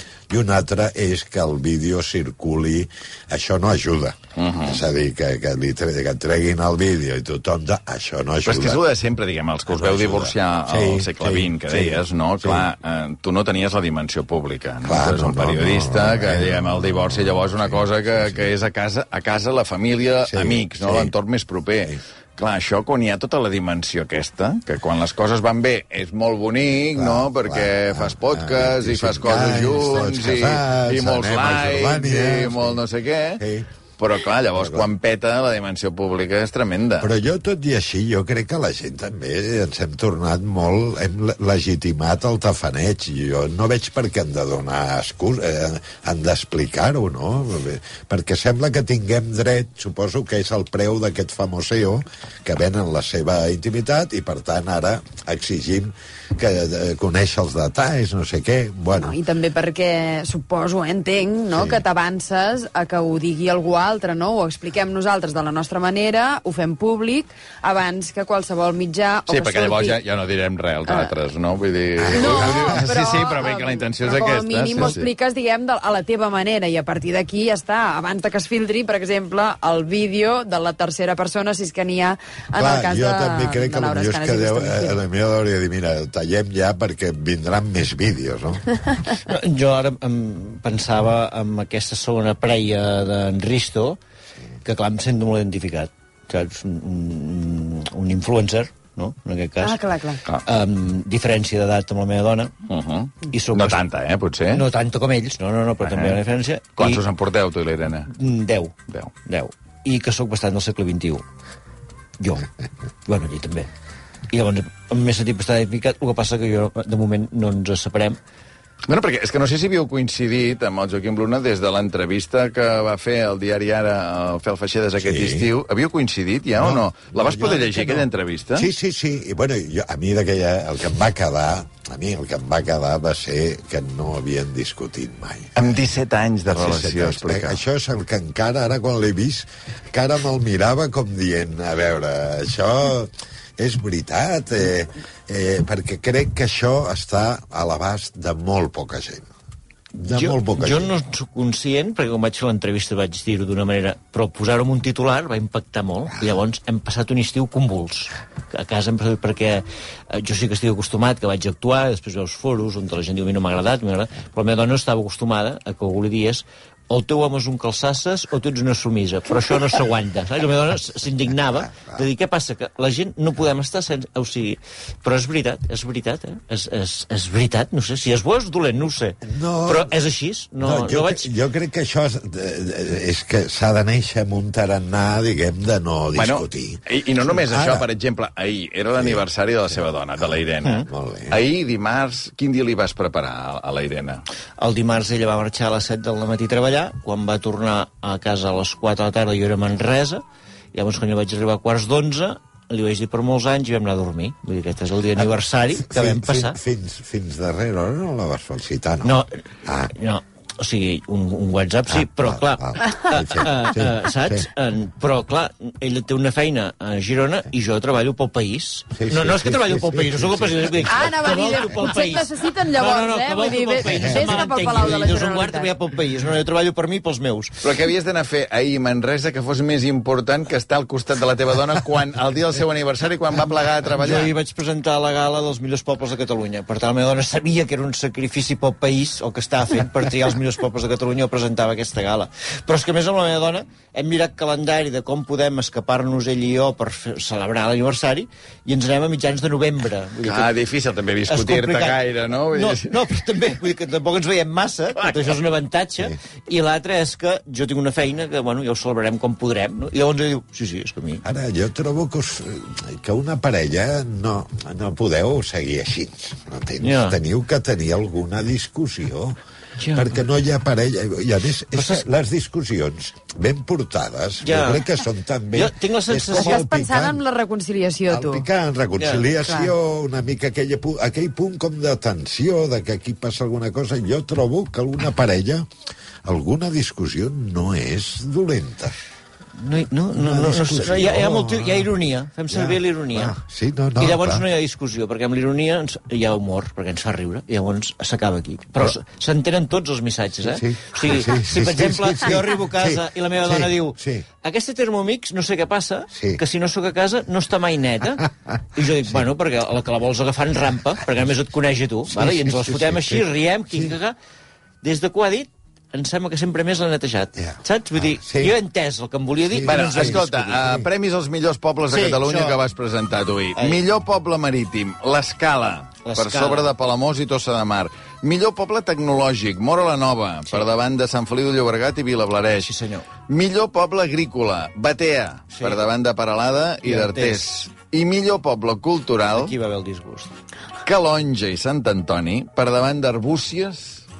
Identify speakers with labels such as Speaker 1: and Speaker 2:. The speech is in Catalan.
Speaker 1: i una altra és que el vídeo circuli, això no ajuda. Uh
Speaker 2: Mhm.
Speaker 1: -huh. És a dir, que, que, li tre que treguin el vídeo i tothom... De... Això no
Speaker 2: Però
Speaker 1: ajuda.
Speaker 2: és que és el de sempre, diguem, els que us
Speaker 1: No
Speaker 2: veu
Speaker 1: ajuda.
Speaker 2: divorciar
Speaker 1: Sí,
Speaker 2: al segle
Speaker 1: sí,
Speaker 2: XX, que
Speaker 1: sí,
Speaker 2: deies, no?
Speaker 1: sí.
Speaker 2: Clar, eh, tu no tenies la dimensió pública. No?
Speaker 1: Clar,
Speaker 2: tu ets
Speaker 1: no,
Speaker 2: un periodista
Speaker 1: no, no,
Speaker 2: que,
Speaker 1: no.
Speaker 2: diguem, el divorci llavors és una cosa que,
Speaker 1: sí.
Speaker 2: que és a casa, a casa la família,
Speaker 1: Sí,
Speaker 2: amics, no?
Speaker 1: sí.
Speaker 2: l'entorn més proper.
Speaker 1: Sí.
Speaker 2: Clar, això, quan hi ha tota la dimensió aquesta, que quan les coses van bé és molt bonic,
Speaker 1: Clar,
Speaker 2: no?, perquè
Speaker 1: clar,
Speaker 2: fas
Speaker 1: ah,
Speaker 2: podcast i
Speaker 1: 25
Speaker 2: fas coses
Speaker 1: anys,
Speaker 2: junts
Speaker 1: tots
Speaker 2: i,
Speaker 1: casats,
Speaker 2: i molts likes i molt no sé què.
Speaker 1: Sí.
Speaker 2: Però, clar, llavors,
Speaker 1: Però, clar.
Speaker 2: quan peta, la dimensió pública és tremenda.
Speaker 1: Però jo, tot i així, jo crec que la gent també ens hem tornat molt... Hem le- legitimat el tafaneig. Jo no veig per què han de donar excus, eh, han d'explicar-ho, no? Perquè sembla que tinguem dret, suposo que és el preu d'aquest famoseo, que venen la seva intimitat, i per tant ara exigim que eh, conèixer els detalls, no sé què. Bueno,
Speaker 3: No, I també perquè, suposo, eh, entenc, no?,
Speaker 1: Sí.
Speaker 3: que t'avances a que ho digui algú altre, no? Ho expliquem nosaltres de la nostra manera, ho fem públic, abans que qualsevol mitjà... o
Speaker 2: Sí,
Speaker 3: que
Speaker 2: perquè llavors ja, ja no direm res als
Speaker 3: Ah.
Speaker 2: altres, no? Vull dir...
Speaker 3: No, però,
Speaker 2: sí, sí, però bé que la intenció és aquesta.
Speaker 3: Com a mínim
Speaker 2: sí,
Speaker 3: ho
Speaker 2: sí.
Speaker 3: expliques, diguem, de, a la teva manera, i a partir d'aquí ja està. Abans de que es filtri, per exemple, el vídeo de la tercera persona, si és que n'hi ha en
Speaker 1: Clar,
Speaker 3: el cas
Speaker 1: jo
Speaker 3: de,
Speaker 1: també crec
Speaker 3: de
Speaker 1: que
Speaker 3: Laura
Speaker 1: potser és
Speaker 3: Escanes
Speaker 1: que
Speaker 3: i
Speaker 1: deu,
Speaker 3: Gustavo
Speaker 1: a la millor hauria de dir, mira, tallem ja perquè vindran més vídeos, no?
Speaker 4: Jo ara em pensava en aquesta segona preia d'en Risto, que clar, em sento molt identificat. Saps? Un, un, un influencer, no?, en aquest cas.
Speaker 3: Ah, clar, clar.
Speaker 2: Clar.
Speaker 4: Amb diferència d'edat amb la meva dona.
Speaker 2: Uh -huh.
Speaker 4: I som
Speaker 2: No tanta, eh, potser?
Speaker 4: No tanta com ells, no, no, no, però
Speaker 2: Ah.
Speaker 4: també hi ha una diferència.
Speaker 2: Quants
Speaker 4: I-
Speaker 2: us en porteu, tu i l'Irene?
Speaker 4: Mm, Deu.
Speaker 2: Deu.
Speaker 4: Deu. I que sóc bastant del segle XXI. Jo. bueno, ell també. I llavors m'he sentit bastant identificat, el que passa que jo, de moment, no ens separem.
Speaker 2: Bueno, perquè és que no sé si havíeu coincidit amb el Joaquim Luna des de l'entrevista que va fer el diari Ara al Fel Feixedes aquest
Speaker 1: Sí.
Speaker 2: estiu. Havíeu coincidit ja o no? La vas poder llegir,
Speaker 1: que
Speaker 2: aquella
Speaker 1: no.
Speaker 2: entrevista?
Speaker 1: Sí, sí, sí. I, bueno, jo, a mi d'aquella, el que em va quedar, a mi el que em va quedar va ser que no havien discutit mai.
Speaker 2: Amb 17 anys de relació,
Speaker 1: sí,
Speaker 2: explica.
Speaker 1: Això és el que encara, ara quan l'he vist, encara me'l mirava com dient, a veure, això és veritat, eh, eh, perquè crec que això està a l'abast de molt poca gent. De
Speaker 4: jo,
Speaker 1: molt poca
Speaker 4: jo
Speaker 1: gent.
Speaker 4: no en soc conscient, perquè quan vaig fer l'entrevista vaig dir-ho d'una manera, però posar-ho en un titular va impactar molt, i llavors hem passat un estiu convuls. A casa hem passat perquè eh, jo sí que estic acostumat, que vaig actuar, després veus foros on la gent diu, a mi no m'ha agradat, agradat, però la meva dona estava acostumada a que algú li dies el teu home és un calçasses o tu ets una sumisa, però això no s'aguanta. La meva dona s'indignava de dir, què passa, que la gent no podem estar sense... O sigui, però és veritat, és veritat, eh? És, és, és veritat, no sé, si és bo és dolent, no ho sé.
Speaker 1: No.
Speaker 4: Però és així, no, no,
Speaker 1: jo,
Speaker 4: no vaig...
Speaker 1: jo crec que això és, és que s'ha de néixer amb un tarannà, diguem, de no discutir.
Speaker 2: i, I no només
Speaker 1: Ara.
Speaker 2: això, per exemple, ahir era l'aniversari de la seva dona, de la Irene.
Speaker 1: Molt bé.
Speaker 2: Ahir, dimarts, quin dia li vas preparar a, a la Irene?
Speaker 4: El dimarts ella va marxar a les 7 del matí a treballar, quan va tornar a casa a les 4 de la tarda jo era a Manresa, llavors quan jo vaig arribar a quarts d'11 li vaig dir per molts anys i vam anar a dormir. Vull dir, aquest és el dia d'aniversari que vam passar.
Speaker 1: Fins, fins, fins darrere hora no la vas felicitar, no?
Speaker 4: No,
Speaker 1: Ah.
Speaker 4: no, o sigui, un, un WhatsApp sí,
Speaker 1: Ah,
Speaker 4: però
Speaker 1: val,
Speaker 4: clar,
Speaker 1: val.
Speaker 4: eh,
Speaker 1: Sí,
Speaker 4: eh,
Speaker 1: sí,
Speaker 4: eh, saps?
Speaker 1: sí.
Speaker 4: En, però clar, ella té una feina a Girona i jo treballo pel país.
Speaker 1: Sí,
Speaker 4: no,
Speaker 1: sí,
Speaker 4: no és que
Speaker 1: sí,
Speaker 4: treballo
Speaker 1: sí,
Speaker 4: pel
Speaker 1: sí,
Speaker 4: país, no
Speaker 1: sí,
Speaker 4: sóc el
Speaker 1: sí.
Speaker 4: president. dic,
Speaker 3: Ah, anava a dir, potser et
Speaker 4: país.
Speaker 3: necessiten llavors,
Speaker 4: no, no, no,
Speaker 3: eh?
Speaker 4: que
Speaker 3: Vull dir,
Speaker 4: pel
Speaker 3: vés- cap al Palau de la
Speaker 4: dos un quart
Speaker 3: Generalitat.
Speaker 4: treballar pel país. No, jo treballo per mi i pels meus.
Speaker 2: Però què havies d'anar a fer ahir a Manresa que fos més important que estar al costat de la teva dona quan el dia del seu aniversari, quan va plegar a
Speaker 4: Jo
Speaker 2: treballar?
Speaker 4: hi vaig presentar la gala dels millors pobles de Catalunya. Per tant, la meva dona sabia que era un sacrifici pel país el que estava fent per triar els millors millors pobles de Catalunya o presentava aquesta gala. Però és que a més amb la meva dona hem mirat calendari de com podem escapar-nos ell i jo per fer, celebrar l'aniversari i ens anem a mitjans de novembre. Vull dir
Speaker 2: Ah, difícil també discutir-te gaire, no?
Speaker 4: No, no, però també, vull dir que tampoc ens veiem massa, tot això és un avantatge, i l'altre és que jo tinc una feina que, bueno, ja ho celebrarem com podrem, no? I llavors ell diu, sí, sí, és que a mi...
Speaker 1: Ara, jo trobo que, us, que una parella no, no podeu seguir així. M'entens?
Speaker 4: Ja.
Speaker 1: Teniu que tenir alguna discussió.
Speaker 4: Ja.
Speaker 1: Perquè no hi ha parella. I a més, és
Speaker 4: saps-
Speaker 1: que les discussions ben portades,
Speaker 4: Ja.
Speaker 1: jo crec que són també...
Speaker 4: Jo tinc la sensació-
Speaker 1: el
Speaker 3: Estàs pensant
Speaker 1: picant.
Speaker 3: en la reconciliació,
Speaker 1: El
Speaker 3: tu.
Speaker 1: picant, reconciliació,
Speaker 3: Ja,
Speaker 1: una mica aquell, aquell punt com de tensió, de que aquí passa alguna cosa. Jo trobo que alguna parella, alguna discussió no és dolenta.
Speaker 4: No, no, no, no, no, no, hi, ha, hi, ha molt, hi ha ironia, fem servir
Speaker 1: Ja.
Speaker 4: l'ironia.
Speaker 1: Ah, sí, no, no,
Speaker 4: I llavors
Speaker 1: clar.
Speaker 4: no hi ha discussió, perquè amb l'ironia hi ha humor, perquè ens fa riure, i llavors s'acaba aquí. Però s- s'entenen tots els missatges, eh?
Speaker 1: Sí.
Speaker 4: O sigui,
Speaker 1: Sí, sí,
Speaker 4: si per
Speaker 1: sí,
Speaker 4: exemple
Speaker 1: sí, sí.
Speaker 4: jo arribo a casa
Speaker 1: Sí,
Speaker 4: i la meva
Speaker 1: sí,
Speaker 4: dona diu
Speaker 1: sí.
Speaker 4: aquesta Thermomix no sé què passa,
Speaker 1: Sí.
Speaker 4: que si no sóc a casa no està mai neta. I jo dic, bueno, perquè la que la vols agafar en rampa, perquè només et coneix a tu, vale? i ens
Speaker 1: sí,
Speaker 4: les
Speaker 1: sí,
Speaker 4: fotem
Speaker 1: sí,
Speaker 4: així,
Speaker 1: sí.
Speaker 4: riem, quicaca. Des de que ho ha dit, em sembla que sempre més l'ha netejat.
Speaker 1: Ja.
Speaker 4: Saps? Vull dir,
Speaker 1: Ah, sí.
Speaker 4: jo he entès el que em volia dir.
Speaker 1: Sí.
Speaker 2: Bueno,
Speaker 4: no hem
Speaker 2: escolta, uh, premis als millors pobles de
Speaker 4: Sí,
Speaker 2: Catalunya
Speaker 4: això.
Speaker 2: que vas presentar tu.
Speaker 4: Ai.
Speaker 2: Millor poble marítim, l'Escala, per sobre de Palamós i Tossa de Mar. Millor poble tecnològic, Mora la Nova, per davant de Sant Feliu de Llobregat i Vilablareix.
Speaker 4: Sí, senyor.
Speaker 2: Millor poble agrícola, Batea,
Speaker 4: Sí.
Speaker 2: per davant de Paralada i
Speaker 4: I
Speaker 2: d'Artés. I millor poble cultural,
Speaker 4: Aquí va haver el disgust.
Speaker 2: Calonja i Sant Antoni, per davant d'Arbúcies